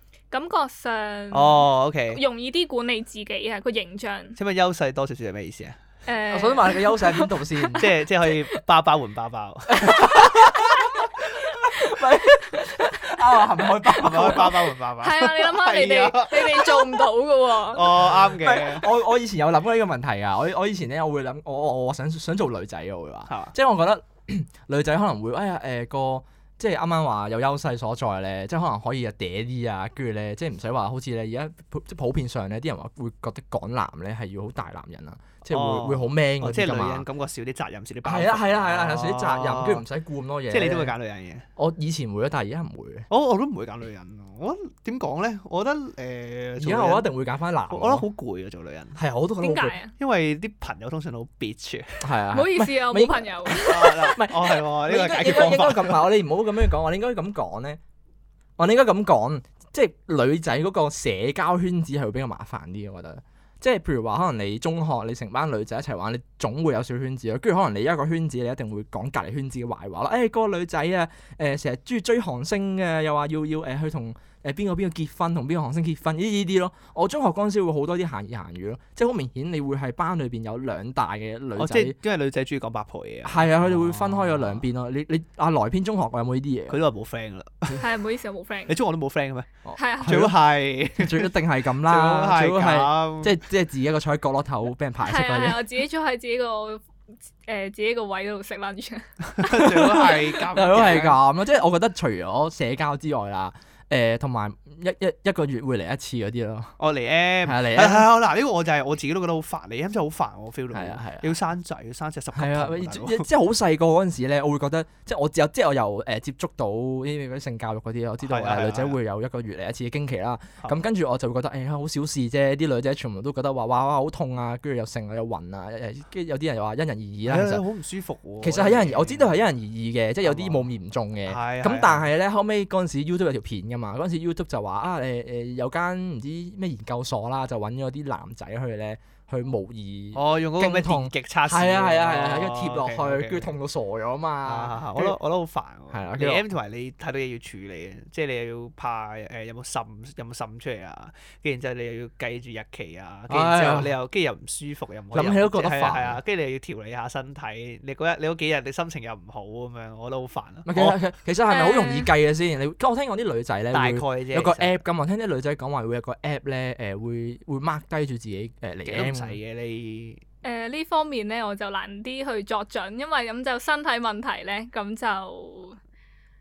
感覺上哦，OK。容易啲管理自己啊，個形象。請問優勢多少少係咩意思啊？ 誒，我想問你個優勢喺邊度先？即係 即係可以包包換包包，包啊，係咪可以包？係咪可以包包換包包？係啊，你諗下你哋係啊你哋做唔到㗎喎。哦，啱唔嘅，係我我以前有諗過呢個問題啊！我我以前咧，我會諗，我我我想想做女仔啊，我會話，係嘛？即係我覺得 女仔可能會，哎呀誒、個即係啱啱話有優勢所在咧，即係可能可以啊嗲啲啊，跟住咧即係唔使話好似咧而家普即係普遍上咧啲人話會覺得港男咧係要好大男人啊，即係會、哦會好 man 嗰哦即啲係㗎女人嘛。感覺少啲責任，少啲包袱。係啦啊係啦係啦，有時啲責哦任，跟住唔使顧咁多嘢。即係你都會揀女人嘅。我以前會啊，但係而家唔會嘅。我我都唔會揀女人咯。我覺得點講咧？我覺得誒，呃而做家女人啊我一定會揀翻男咯。我我覺得好攰啊，做女人。係啊，我都覺得點好解攰啊？因為啲朋友通常好 bitch 嘅。 係啊。唔好意思啊，我唔係冇朋友。唔係，哦係我喎，應呢個該係應該解應決該方咁話，我哋唔好咁樣講，我哋應該咁講咧，我哋應該咁講，即係女仔嗰個社交圈子係會比較麻煩啲嘅，我覺得。即係譬如話，可能你中學你成班女仔一齊玩，你總會有小圈子咯。跟住可能你一個圈子，你一定會講隔離圈子嘅壞話啦。誒、嗰個女仔啊，誒成日中意追韓星嘅，又話要要誒、去同誒邊個邊個結婚，同邊個韓星結婚呢呢啲咯。我中學嗰陣時會好多啲閒言閒語咯，即係好明顯你會係班裏邊有兩大嘅法。女哦，即仔。係因為女仔中意講八婆嘢啊，係啊，佢哋會分開咗兩邊咯。你你阿萊編中學有冇呢啲嘢？佢都話冇 friend 噶啦。 係唔好意思，我冇 friend 你。中學都冇 friend 嘅咩？係啊，最好係，最一定係咁最啦，好最係好係咁。即係即係自己一個坐喺角落頭俾人排斥係啊，嗰係啊啲。我自己坐喺自己個誒自己個位嗰度食 lunch。啊最好係咁，又都係。咁咯，即係我覺得除咗社交之外啦，誒同埋一一一個月會嚟一次嗰啲咯。我哦嚟係 M，啊嚟係係啊，係嗱，呢個我就係我自己都覺得好煩，你 M 真係好煩，我 feel 到。係啊係啊要生仔，要生隻十級係啊，頭即大佬即即係好細個嗰陣時咧，我會覺得即係我有即係我由誒接觸到呢啲性教育嗰啲，我知道係啊係誒啊女仔會有一個月嚟一次嘅經期啦。係咁跟住我就會覺得誒好小事啫，啲女仔全部都覺得話哇哇好痛啊，跟住又剩啊又暈啊，誒跟住有啲人又話因人而異啦。係啊其實好唔舒服喎。其實係因人而，我知道係因人而異嘅，即係有啲冇咁嚴重嘅。啊係啊咁係但係咧，後尾嗰陣時 YouTube 有條片噶嘛，嗰陣時 YouTube 就話啊誒誒有間唔知咩研究所啦，就揾咗啲男仔去咧去模擬。哦，用嗰個咩經痛電極測試。係啊係啊係啊，哦跟住貼落 OK，OK，去，跟住 OK 痛到傻咗啊嘛啊！我覺得我覺得好係啊煩跟喎。你住我 M 同埋你太多嘢要處理嘅，即係你又要怕誒有冇滲有冇滲出嚟啊，跟住然之後你又要計住日期啊，跟住然哎之呀後你又跟住又唔舒服又唔可以諗起都覺得係啊係煩啊，跟住你又要調理下身體，你嗰日你嗰幾日你心情又唔好咁樣，我覺得好煩啊。唔係其實其實係咪好容易計嘅先？你我聽講啲女仔我咧大概會啫，有個其實 app 咁，我聽啲女仔講話會有個 app 咧，誒、會會 mark 低住自己誒嚟其實都 M 唔使嘅你。誒呃呢方面咧，我就難啲去作準，因為咁就身體問題咧，咁就